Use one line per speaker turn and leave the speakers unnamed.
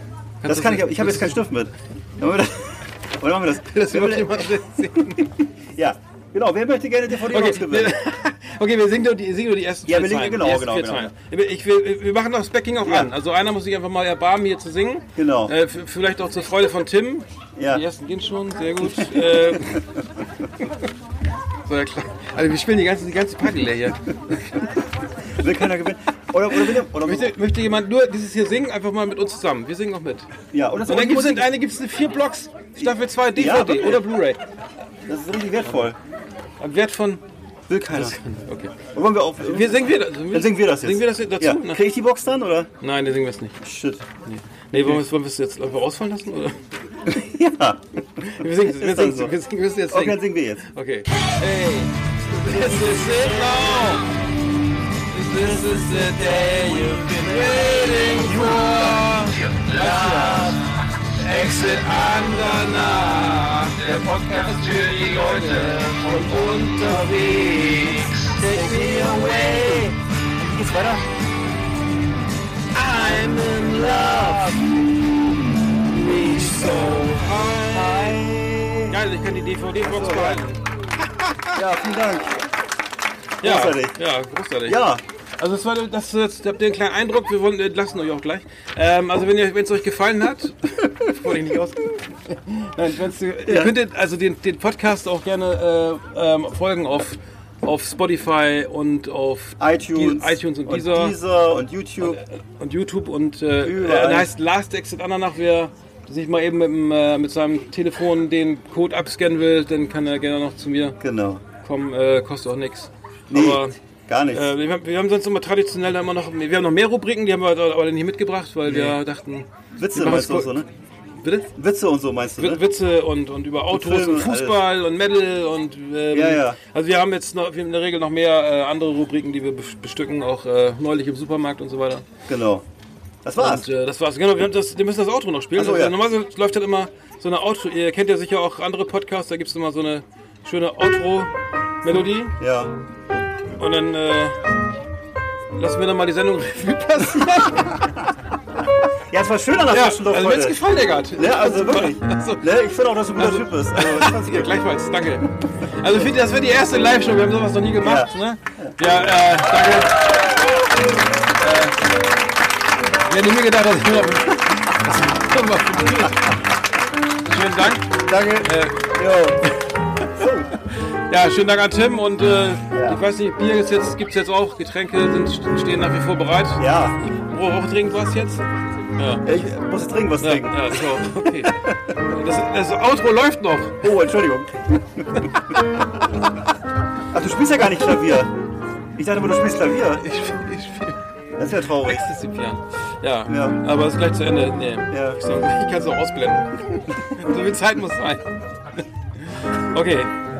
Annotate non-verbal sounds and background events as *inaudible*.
Das kann ich, aber- ich habe jetzt keinen Stift mit. Dann machen wir das- *laughs* Oder machen wir das?
Das
Wer
wird
will-
jemand
*laughs*
sehen.
ja, genau. Wer möchte gerne DVD okay. gewinnen?
wir, *laughs* okay, wir singen nur die, singen nur die ersten
genau. Ja, wir
vier
singen-
Zeilen.
genau,
die ersten
genau,
vier
genau.
Zeilen. Ich, wir, wir machen das Backing auch
Ja.
an. Also einer muss sich einfach mal erbarmen, hier zu singen.
Genau.
Äh, f- vielleicht auch zur Freude von Tim.
Ja.
Die ersten gehen schon, sehr *laughs* gut. äh, so, ja, klar. Also wir spielen die ganze, die ganze Party leer hier.
Will keiner gewinnen? Oder, oder, bitte, oder
Möchte, möchte jemand nur dieses hier singen? Einfach mal mit uns zusammen. Wir singen auch mit.
Ja, oder so.
Und dann gibt es eine, gibt's eine vier Blocks, Staffel 2 DVD
wirklich.
oder Blu-ray.
Das ist richtig wertvoll.
Am Wert von...
Will keiner.
Okay.
Wollen wir auf.
Wir singen wir,
dann singen wir das jetzt.
Singen wir das jetzt dazu?
Ja.
Na,
Krieg ich die Box dann oder?
Nein, dann singen wir es nicht.
Shit. *laughs*
Nee, wollen wir es- wollen wir es jetzt einfach ausfallen lassen? Oder?
Ja.
Wir *laughs* singen, wir
Ist dann
singen,
so.
wir singen, wir müssen jetzt
Okay, dann
singen.
singen wir jetzt.
Okay. Hey, this is it now. This is the day you've been waiting for.
Für Blast.
Exit Andernach.
Der Podcast für die Leute von unterwegs.
Take me away.
Wie geht's weiter?
I'm in love. Reach so high. Geil, ich kann die DVD-Box behalten.
Ja, vielen Dank.
Ja,
großartig.
Ja, großartig.
Ja,
Also das war das, das habt ihr einen kleinen Eindruck, wir wollen entlassen euch auch gleich. Ähm, also wenn es euch gefallen hat, *laughs* wollte ich nicht aus. Nein, wenn's, ihr könntet also den, den Podcast auch gerne äh, ähm, folgen auf, auf Spotify und auf
iTunes,
die, iTunes und, dieser
und YouTube.
und äh, YouTube und äh,
Überall.
äh, da heißt Last Exit Andernach, wer sich mal eben mit, dem, äh, mit seinem Telefon den Code abscannen will, dann kann er gerne noch zu mir
Genau.
kommen, äh, kostet auch nichts.
Nee,
Aber
gar nichts.
äh, wir, haben- wir haben sonst immer traditionell da immer noch, wir haben noch mehr Rubriken, die haben wir aber nicht mitgebracht, weil wir dachten,
Witze
wir machen
meinst
es
du auch
kurz-
so, ne?
Bitte?
Witze und so meinst du,
W-
ne?
Witze und, und über Autos
Filme
und,
und alles.
Fußball und Metal und ähm,
Ja, ja.
also wir haben jetzt noch, wir haben in der Regel noch mehr äh, andere Rubriken, die wir bes- bestücken, auch äh, neulich im Supermarkt und so weiter.
Genau. Das war's.
Und äh, das war's. Genau, wir, haben das, wir müssen das Outro noch spielen.
Ach so,
Also,
ja.
Normalerweise läuft halt immer so eine Outro. Ihr kennt ja sicher auch andere Podcasts, da gibt es immer so eine schöne Outro-Melodie.
ja.
Und dann äh, lassen wir dann mal die Sendung *laughs* Revue passieren.
Ja, es war schön an der
Ja,
frischen Luft
also mir hat's
heute.
gefallen, Eggert.
Ne, also wirklich.
*laughs* Also,
Ne, ich finde auch, dass du ein guter
Also-
Typ bist. Also, das fand's
*laughs* ja,
gut.
gleichfalls, danke. Also für die- das wird die erste Live-Show, wir haben sowas noch nie gemacht,
Ja.
ne? Ja, äh, danke. Äh, ich hätte nie gedacht, dass ich mir noch... *laughs* Schönen Dank.
Danke.
Äh,
Jo.
Ja, schönen Dank an Tim und äh, ich weiß nicht, Bier ist jetzt, gibt's jetzt auch, Getränke sind, stehen nach wie vor bereit.
Ja.
Wo, wo trinken was jetzt?
Ich muss jetzt dringend was
Ja,
trinken.
ja, so, okay. Das, das Outro läuft noch.
Oh,
*laughs*
Entschuldigung. Ach, du spielst ja gar nicht Klavier. Ich dachte immer, du spielst Klavier.
Ich, ich spiel
Das ist ja traurig.
Disziplin. Ja,
Ja.
aber es ist gleich zu Ende. Nee,
Ja.
*laughs* ich, sag, ich kann es auch ausblenden. so viel Zeit muss sein. Okay,